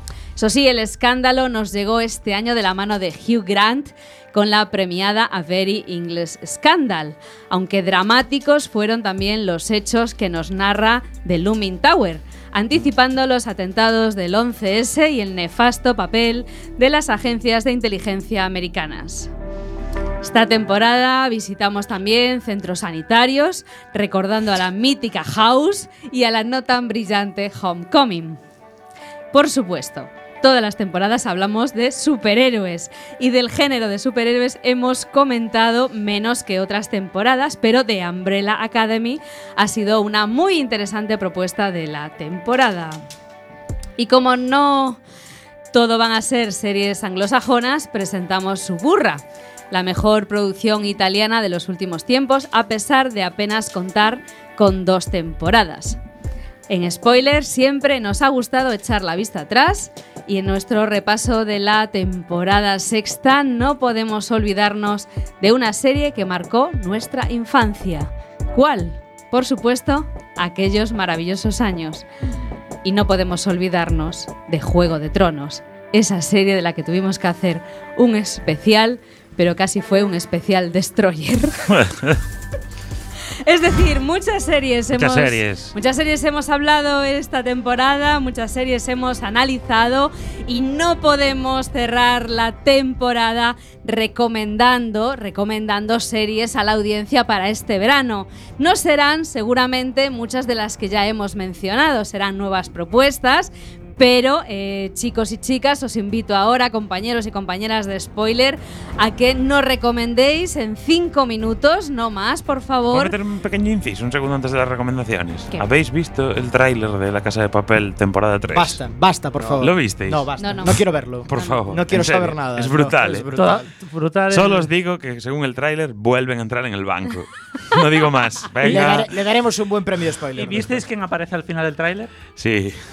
Eso sí, el escándalo nos llegó este año de la mano de Hugh Grant con la premiada A Very English Scandal, aunque dramáticos fueron también los hechos que nos narra The Looming Tower, anticipando los atentados del 11S y el nefasto papel de las agencias de inteligencia americanas. Esta temporada visitamos también centros sanitarios, recordando a la mítica House y a la no tan brillante Homecoming. Por supuesto, todas las temporadas hablamos de superhéroes y del género de superhéroes hemos comentado menos que otras temporadas, pero The Umbrella Academy ha sido una muy interesante propuesta de la temporada. Y como no todo van a ser series anglosajonas, presentamos Suburra, la mejor producción italiana de los últimos tiempos, a pesar de apenas contar con dos temporadas. En spoiler siempre nos ha gustado echar la vista atrás y en nuestro repaso de la temporada sexta no podemos olvidarnos de una serie que marcó nuestra infancia. ¿Cuál? Por supuesto, aquellos maravillosos años. Y no podemos olvidarnos de Juego de Tronos, esa serie de la que tuvimos que hacer un especial, pero casi fue un especial destroyer. es decir, muchas series Muchas hemos series. muchas series hemos hablado esta temporada, muchas series hemos analizado y no podemos cerrar la temporada recomendando, recomendando series a la audiencia para este verano. No serán seguramente muchas de las que ya hemos mencionado, serán nuevas propuestas, pero eh, chicos y chicas, os invito ahora, compañeros y compañeras de spoiler, a que nos recomendéis en cinco minutos, no más, por Voy a favor. meter un pequeño inciso, un segundo antes de las recomendaciones. ¿Qué? ¿Habéis visto el tráiler de La Casa de Papel temporada 3? Basta, basta, por favor. ¿Lo visteis? No, basta. No, No, no. quiero verlo. Por favor. No quiero en serio, saber nada. Es no, brutal, ¿eh? Toda- brutal. el- Solo os digo que según el tráiler vuelven a entrar en el banco. no digo más. Le, Venga. dare- le daremos un buen premio spoiler. ¿Y visteis quién aparece al final del tráiler? Sí.